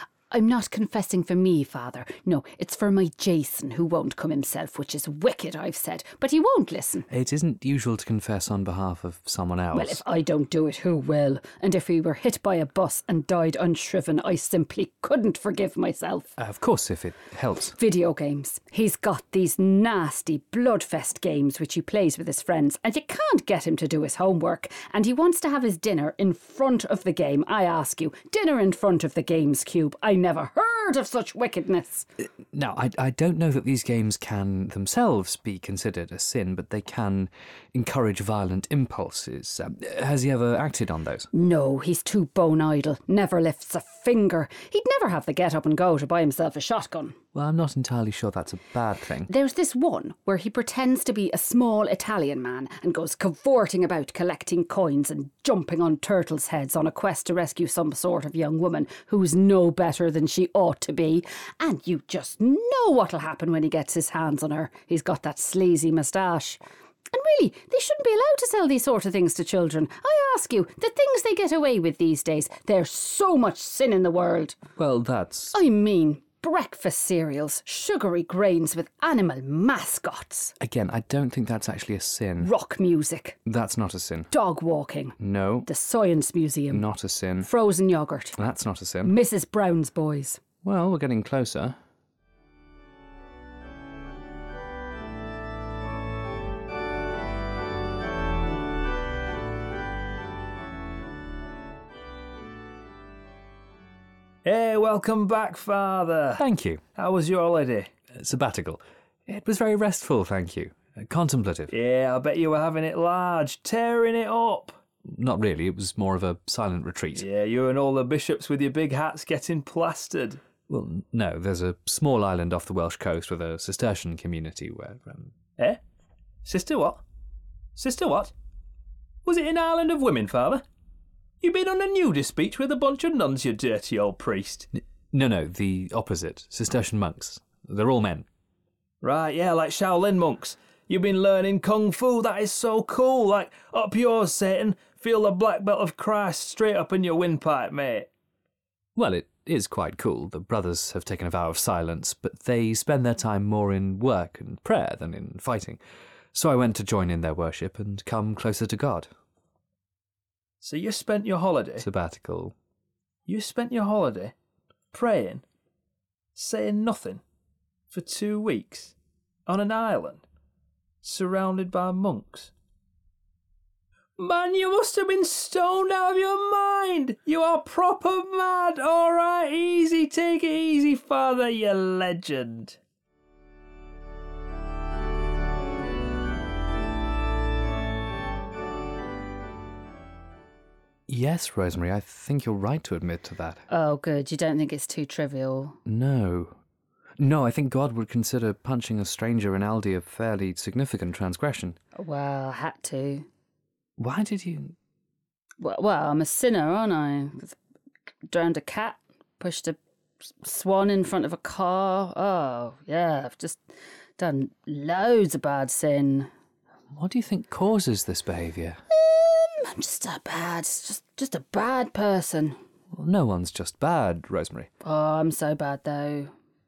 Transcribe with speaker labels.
Speaker 1: I'm not confessing for me, Father. No, it's for my Jason, who won't come himself, which is wicked, I've said, but he won't listen.
Speaker 2: It isn't usual to confess on behalf of someone else.
Speaker 1: Well, if I don't do it, who will? And if he were hit by a bus and died unshriven, I simply couldn't forgive myself.
Speaker 2: Uh, of course, if it helps.
Speaker 1: Video games. He's got these nasty bloodfest games which he plays with his friends, and you can't get him to do his homework. And he wants to have his dinner in front of the game. I ask you, dinner in front of the games cube. I never heard of such wickedness.
Speaker 2: Now, I, I don't know that these games can themselves be considered a sin, but they can encourage violent impulses. Um, has he ever acted on those?
Speaker 1: No, he's too bone idle, never lifts a finger. He'd never have the get up and go to buy himself a shotgun.
Speaker 2: Well, I'm not entirely sure that's a bad thing.
Speaker 1: There's this one where he pretends to be a small Italian man and goes cavorting about collecting coins and jumping on turtles' heads on a quest to rescue some sort of young woman who's no better than she ought to be. And you just know what'll happen when he gets his hands on her. He's got that sleazy moustache. And really, they shouldn't be allowed to sell these sort of things to children. I ask you, the things they get away with these days, there's so much sin in the world.
Speaker 2: Well, that's.
Speaker 1: I mean, breakfast cereals, sugary grains with animal mascots,
Speaker 2: Again, I don't think that's actually a sin.
Speaker 1: rock music,
Speaker 2: That's not a sin.
Speaker 1: dog walking,
Speaker 2: No,
Speaker 1: the Science Museum,
Speaker 2: not a sin.
Speaker 1: frozen yogurt,
Speaker 2: That's not a sin.
Speaker 1: Mrs. Brown's Boys.
Speaker 2: Well, we're getting closer.
Speaker 3: Hey, welcome back, Father.
Speaker 2: Thank you.
Speaker 3: How was your holiday?
Speaker 2: Uh, sabbatical. It was very restful, thank you. Uh, contemplative.
Speaker 3: Yeah, I bet you were having it large, tearing it up.
Speaker 2: Not really, it was more of a silent retreat.
Speaker 3: Yeah, you and all the bishops with your big hats getting plastered.
Speaker 2: Well, n- no, there's a small island off the Welsh coast with a Cistercian community where. Um,
Speaker 3: Eh? Sister what? Sister what? Was it an island of women, Father? You been on a nudist beach with a bunch of nuns, you dirty old priest.
Speaker 2: no, no, the opposite. Cistercian monks. They're all men.
Speaker 3: Right, yeah, like Shaolin monks. You've been learning kung fu. That is so cool. Like, up yours, Satan. Feel the black belt of Christ straight up in your windpipe, mate.
Speaker 2: Well, it is quite cool. The brothers have taken a vow of silence, but they spend their time more in work and prayer than in fighting. So I went to join in their worship and come closer to God.
Speaker 3: So you spent your
Speaker 2: Eh.
Speaker 3: holiday.
Speaker 2: Sabbatical.
Speaker 3: You spent your holiday praying, saying nothing for two weeks on an island surrounded by monks. Man, you must have been stoned out of your mind. You are proper mad. All right, easy. Take it easy, father, you legend.
Speaker 2: Yes, Rosemary, I think you're right to admit to that.
Speaker 1: Oh, good. You don't think it's too trivial?
Speaker 2: No. No, I think God would consider punching a stranger in Aldi a fairly significant transgression.
Speaker 1: Well, I had to.
Speaker 2: Why did you.
Speaker 1: Well, well I'm a sinner, aren't I? Drowned a cat, pushed a s- swan in front of a car. Oh, yeah. I've just done loads of bad sin.
Speaker 2: What do you think causes this behaviour?
Speaker 1: I'm just a bad, just just a bad person.
Speaker 2: Well, no one's just bad, Rosemary.
Speaker 1: Oh, I'm so bad though.